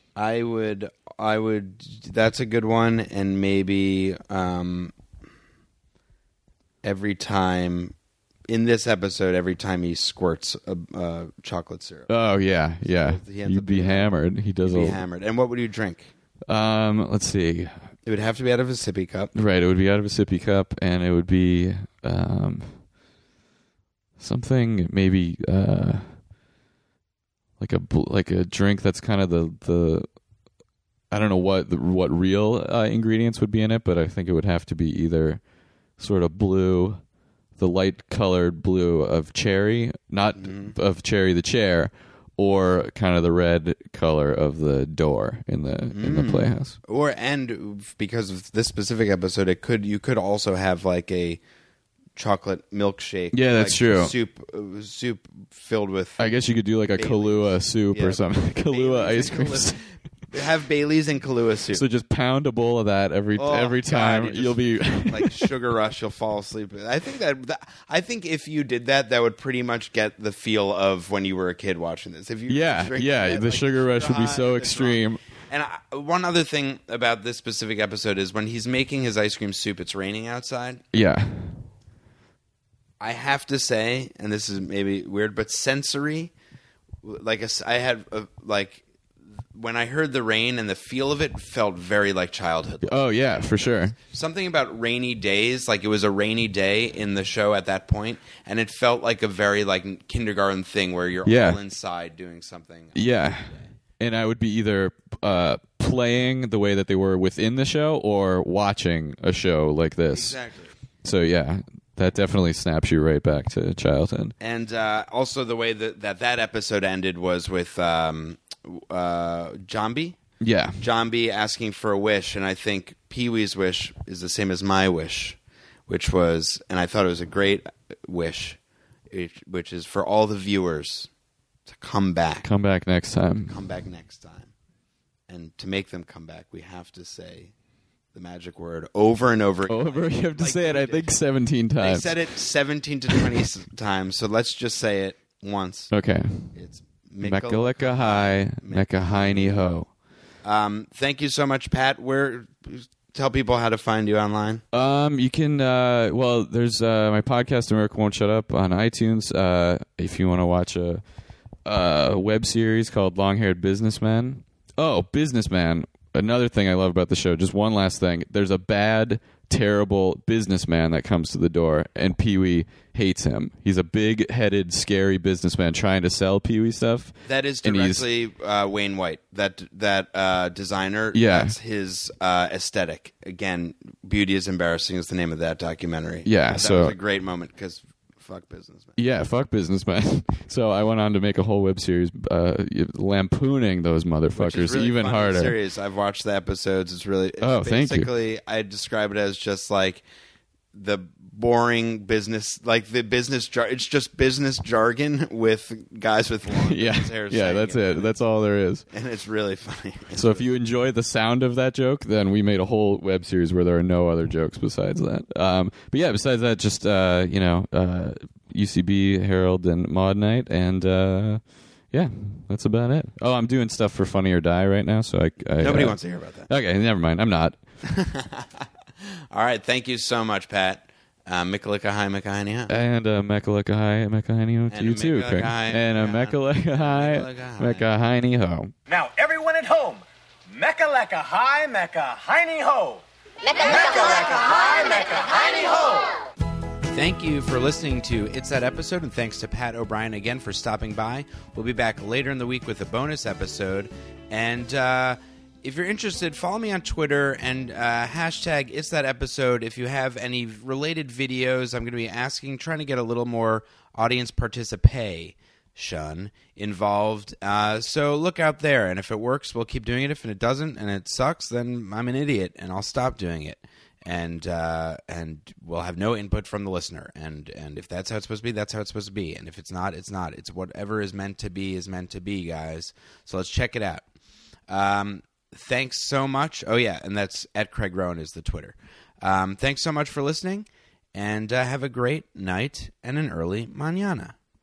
I would, I would. That's a good one, and maybe um, every time in this episode, every time he squirts a, a chocolate syrup, Oh yeah, yeah. He ends You'd up be being- hammered. He does be a hammered. And what would you drink? um. Let's see. It would have to be out of a sippy cup. Right. It would be out of a sippy cup, and it would be um something maybe uh like a bl- like a drink that's kind of the the I don't know what the, what real uh, ingredients would be in it, but I think it would have to be either sort of blue, the light colored blue of cherry, not of cherry the chair, or kind of the red color of the door in the in the playhouse. Or and because of this specific episode, it could you could also have like a chocolate milkshake. Yeah, that's like true. Soup, uh, soup filled with. I guess you could do like a Kahlua soup Yeah. or something. Kahlua Baileys ice and cream. Kahlua- Have Bailey's and Kahlua soup. So just pound a bowl of that every Oh, every God, time. you just- You'll be like sugar rush you'll fall asleep i think that, that i think if you did that that would pretty much get the feel of when you were a kid watching this if you Yeah, drink yeah, that, the sugar rush would high, be so the drunk. extreme. and I, one other thing about this specific episode is when he's making his ice cream soup it's raining outside yeah. i have to say and this is maybe weird but sensory like a s I had a, like when i heard the rain and the feel of it felt very like childhood Oh yeah, for sure. something about rainy days like it was a rainy day in the show at that point and it felt like a very like kindergarten thing where you're Yeah. all inside doing something Yeah. And I would be either uh, playing the way that they were within the show or watching a show like this. exactly So yeah, that definitely snaps you right back to childhood. and uh, also the way that, that that episode ended was with um uh zombie Yeah. zombie asking for a wish and i think pee-wee's wish is the same as my wish which was and i thought it was a great wish it- which is for all the viewers to come back Come back next time. come back next time. And to make them come back, we have to say the magic word over and over. again. Over. You have to Like say it. they I did. think seventeen They times. said it 17 to 20 s- times, so let's just say it once. Okay. It's Mikkel. Mechalika high, Mecca hiney ho. Um, thank you so much, Pat. Where tell people how to find you online? Um, you can. Uh, well, there's uh, my podcast, America Won't Shut Up, on iTunes. Uh, if you want to watch a, uh web series called Long Haired Businessman. Oh, Businessman another thing I love about the show, just one last thing. There's a bad, terrible businessman that comes to the door, and Pee Wee hates him. He's a big headed, scary businessman trying to sell Pee Wee stuff. That is And he's- directly uh, Wayne White. That that uh, designer. Yeah. that's his uh, aesthetic. Again, beauty is embarrassing is the name of that documentary. Yeah, that so- was a great moment because fuck business. Man. Yeah, fuck businessmen. so I went on to make a whole web series uh, lampooning those motherfuckers Which is really even fun harder. Series. I've watched the episodes. It's really it's Oh, thank you. basically I describe it as just like the boring business, like the business. Jar- it's just business jargon with guys with long Yeah, business hair. yeah, saying that's it. That's all there is. and it's really funny. So if you enjoy the sound of that joke, then we made a whole web series where there are no other jokes besides that. Um, but yeah, besides that, just uh, you know, uh, UCB, Herald, and Mod Night, and uh, yeah, that's about it. Oh, I'm doing stuff for Funny or Die right now, so I, I Nobody uh, wants to hear about that. Okay, never mind. I'm not. All right, thank you so much, Pat. Uh, Mikalika hi, Mikahani hi. And uh, Mekalika High, Mekahini Ho And to you a too, Mekalika Craig. hi, And a Mekalika High, Mekahini Ho. Now, everyone at home, Mecca Lecca Hi, Mecca Hiney Ho. Thank you for listening to It's That Episode, and thanks to Pat O'Brien again for stopping by. We'll be back later in the week with a bonus episode. And uh, if you're interested, follow me on Twitter and uh, hashtag It's That Episode. If you have any related videos, I'm going to be asking, trying to get a little more audience participation involved. Uh, so look out there, and if it works, we'll keep doing it. If it doesn't and it sucks, then I'm an idiot and I'll stop doing it and uh, and we'll have no input from the listener. And and if that's how it's supposed to be, that's how it's supposed to be. And if it's not, it's not. It's whatever is meant to be is meant to be, guys. So let's check it out. Um, thanks so much. Oh yeah, and that's at Craig Rowan is the Twitter. Um, thanks so much for listening, and uh, have a great night and an early mañana.